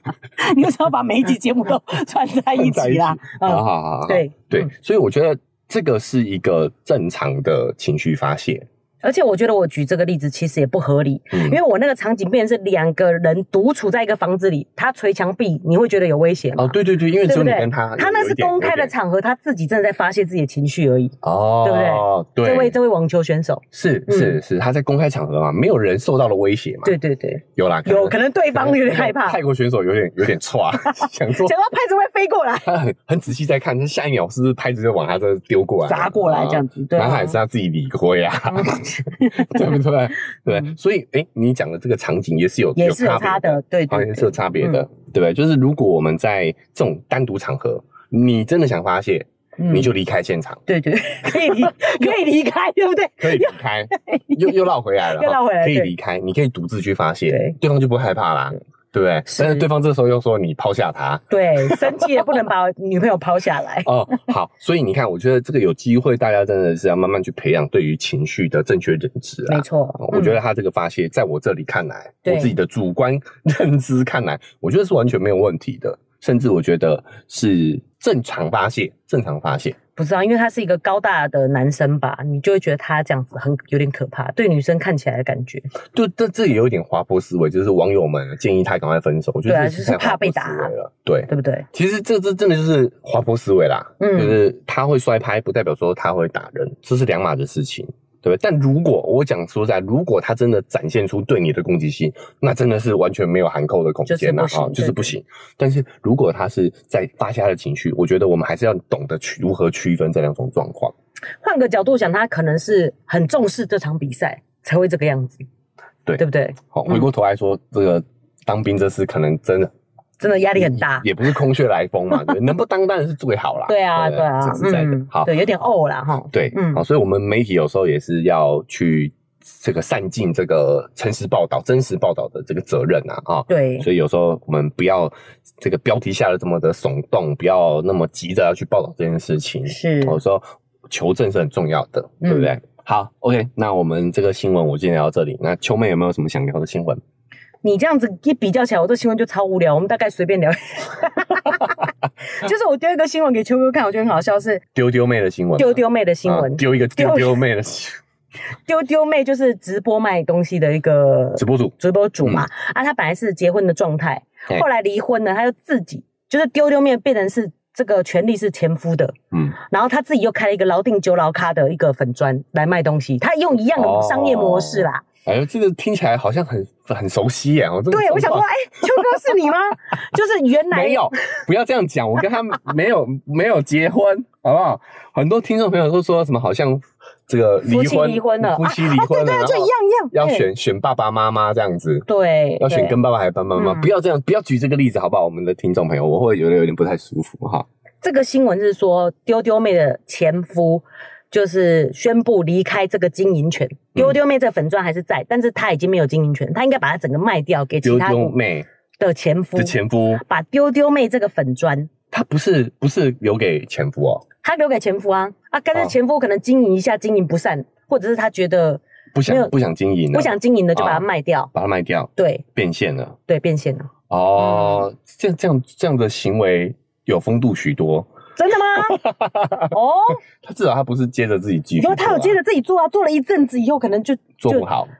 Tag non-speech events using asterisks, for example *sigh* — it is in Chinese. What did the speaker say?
你为什么要把每一集节目都串在一 *laughs* 起啦？啊，好嗯，好好好，对对嗯，所以我觉得这个是一个正常的情绪发泄，而且我觉得我举这个例子其实也不合理，嗯因为我那个场景变成是两个人独处在一个房子里，他捶墙壁，你会觉得有危险吗？哦，对对对，因为只对有不你对？跟他，他那有是一点公开的，场合，他自己正在发泄自己的情绪而已。有一点哦，对这位这位网球选手，是嗯是是，他在公开场合嘛，没有人受到了威胁嘛，对对对，有啦，有可能对方有点害怕，泰国选手有点有点 *laughs* 歘，想说想到拍子会飞过来他很很仔细在看，那下一秒是不是拍子就往他这丢过来，砸过来这样子，对然后啊还是。他自己理亏啊，嗯 *laughs* 对不对？对，嗯所以哎，你讲的这个场景也是有也是有差别的，对好对像是有对，嗯差别的，对不对？就是如果我们在这种单独场合，你真的想发泄，嗯你就离开现场，对对， *laughs* 可以 *laughs* 离可以离开，对不对？可以离 *laughs* 开，又又绕回来了哈，又绕回来可以对离开，你可以独自去发泄，对对方就不会害怕啦，对不对？是但是对方这时候又说你抛下他，对，生气也不能把女朋友抛下来。 *laughs* 哦，好，所以你看，我觉得这个有机会，大家真的是要慢慢去培养对于情绪的正确认知啊没。错哦，我觉得得他这个发泄，在我这里看来，对我自己的主观认知看来，我觉得是完全没有问题的，甚至我觉得是正常发泄，正常发泄。不知道，因为他是一个高大的男生吧，你就会觉得他这样子很有点可怕，对女生看起来的感觉，就这这也有点滑坡思维，就是网友们建议他赶快分手，我觉对啊得就是太滑坡怕被打思维了。对，对不对？其实这这真的就是滑坡思维啦，嗯就是他会摔拍，不代表说他会打人，这是两码的事情，对不对？但如果我讲说实在，如果他真的展现出对你的攻击性，那真的是完全没有含扣的空间了就是不行啊，就是对不行。但是如果他是在发泄他的情绪，我觉得我们还是要懂得区如何区分这两种状况。换个角度想，他可能是很重视这场比赛才会这个样子，对对不对？好，嗯哦回过头来说，这个当兵这事可能真的真的压力很大也，也不是空穴来风嘛，对能不当当然是最好啦。对啊，对啊讲，实在的，好。对，有点怄啦哈，对，嗯好，所以我们媒体有时候也是要去这个善尽这个诚实报道、真实报道的这个责任啊，啊、对，所以有时候我们不要这个标题下的这么的耸动，不要那么急着要去报道这件事情。是我说求证是很重要的，嗯对不对？好，OK，那我们这个新闻我今天聊到这里。那秋妹有没有什么想聊的新闻？你这样子一比较起来，我这新闻就超无聊。我们大概随便 *laughs* 聊，就是我丢一个新闻给秋哥看，我觉得很好笑，是丢丢妹的新闻吗，丢丢妹的新闻啊。丢一个丢丢妹的新丢丢妹就是直播卖东西的一个直播主，直播主嘛，啊，她本来是结婚的状态，嗯对后来离婚了，他又自己就是丢丢面变成是这个权利是前夫的，嗯，然后他自己又开了一个劳定九劳咖的一个粉砖来卖东西，他用一样哦的商业模式啦。哎呦，这个听起来好像很很熟悉耶！哦我这个对，状我想说， *laughs* 况哎、秋哥是你吗？ *laughs* 就是原来没有，不要这样讲，我跟 *laughs* 他们没有没有结婚，好不好？很多听众朋友都说什么好像这个离夫婚妻离婚了啊哦夫妻离婚对了，对，然就一后样一要样。对选选爸爸妈妈这样子。对，要选对跟爸爸还是爸爸妈妈？嗯不要这样，不要举这个例子，好不好？我们的听众朋友，我会有点有点不太舒服哈。这个新闻是说，丢丢妹的前夫就是宣布离开这个经营嗯权。丢丢妹这个粉钻还是在，但是她已经没有经营权，她应该把它整个卖掉给其丢他丢妹的前夫的，前夫，把丢丢妹这个粉砖，他不是不是留给前夫哦，她留给前夫啊啊！但哦是前夫可能经营一下经营不善，或者是他觉得不没想有不想经营了，不想经营了，就把它卖掉。把它卖掉，对变现了。对，变 *laughs* 现了，嗯哦，这样这样这样的行为有风度许多。真的吗？ *laughs* 哦，他至少他不是接着自己继续以做后啊，他有接着自己做啊，做了一阵子以后，可能就做就不好，